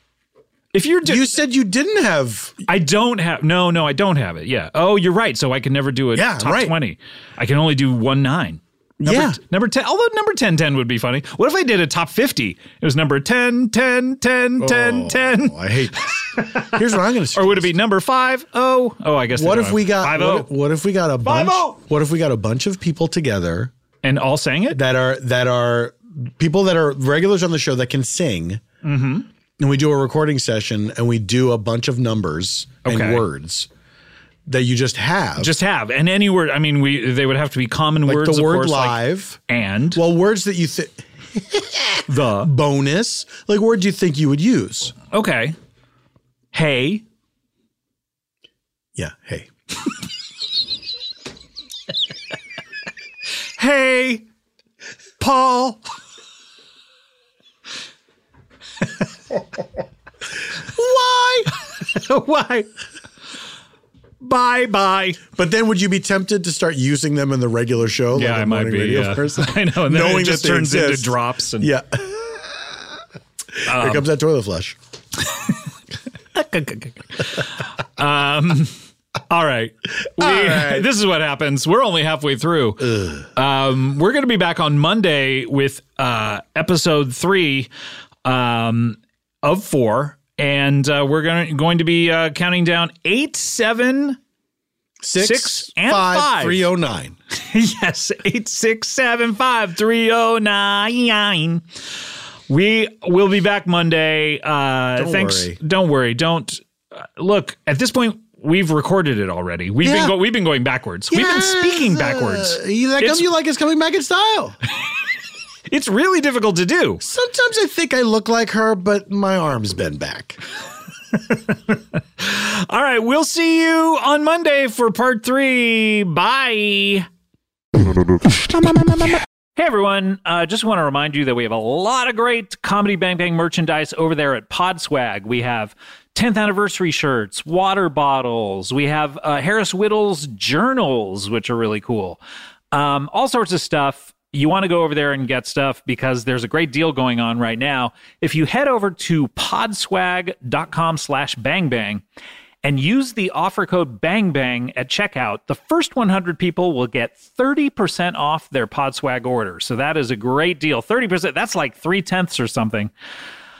If you're You said you didn't have I don't have No, no, I don't have it. Yeah. Oh, you're right. So I can never do a Yeah, top right. 20. I can only do 1 9. Number, Yeah. Number 10. Although number 10 10 would be funny. What if I did a top 50? It was number 10 10 10 10 10. Oh, I hate Here's what I'm going to Or would it be number 5? Oh. Oh, I guess they What don't if we have- got oh, what, 50. if- what if we got a bunch? 50. What if we got a bunch of people together oh. and all sang it that are that are people that are regulars on the show that can sing, Mm-hmm. and we do a recording session and we do a bunch of numbers Okay. and words that you just have, Just have. And any word, I mean, we they would have to be common like words the of word course, like- live and well words that you think the bonus like words you think you would use. Okay. Hey. Yeah. Hey. Hey, Paul. Why? Why? Bye bye. But then would you be tempted to start using them in the regular show? Yeah, a I might morning be, radio yeah. person? I know, and then it Knowing just that they turns into exist. drops and- yeah. Um, Here comes that toilet flush. Um, all right. We- right. This is what happens. We're only halfway through. Um, we're going to be back on Monday with uh, episode three um, of four. And uh, we're gonna, going to be uh, counting down eight, seven, six, and five, five. three, oh, nine. yes, eight, six, seven, five, three, oh, nine. We will be back Monday. Uh, Don't thanks. worry. Don't worry. Don't uh, look. At this point, we've recorded it already. We've Yeah. been go- we've been going backwards. We've been speaking backwards. Uh, you, like, It's- you like it's coming back in style. it's really difficult to do. Sometimes I think I look like her, but my arms bend back. All right, we'll see you on Monday for part three. Bye. Hey everyone, uh, just want to remind you that we have a lot of great Comedy Bang Bang merchandise over there at Podswag. We have 10th anniversary shirts, water bottles, we have uh, Harris Whittle's journals, which are really cool. Um, all sorts of stuff. You want to go over there and get stuff because there's a great deal going on right now. If you head over to podswag.com slash bangbang, and use the offer code BANGBANG at checkout, the first 100 people will get 30% off their Podswag order. So that is a great deal. 30%, that's like three tenths or something.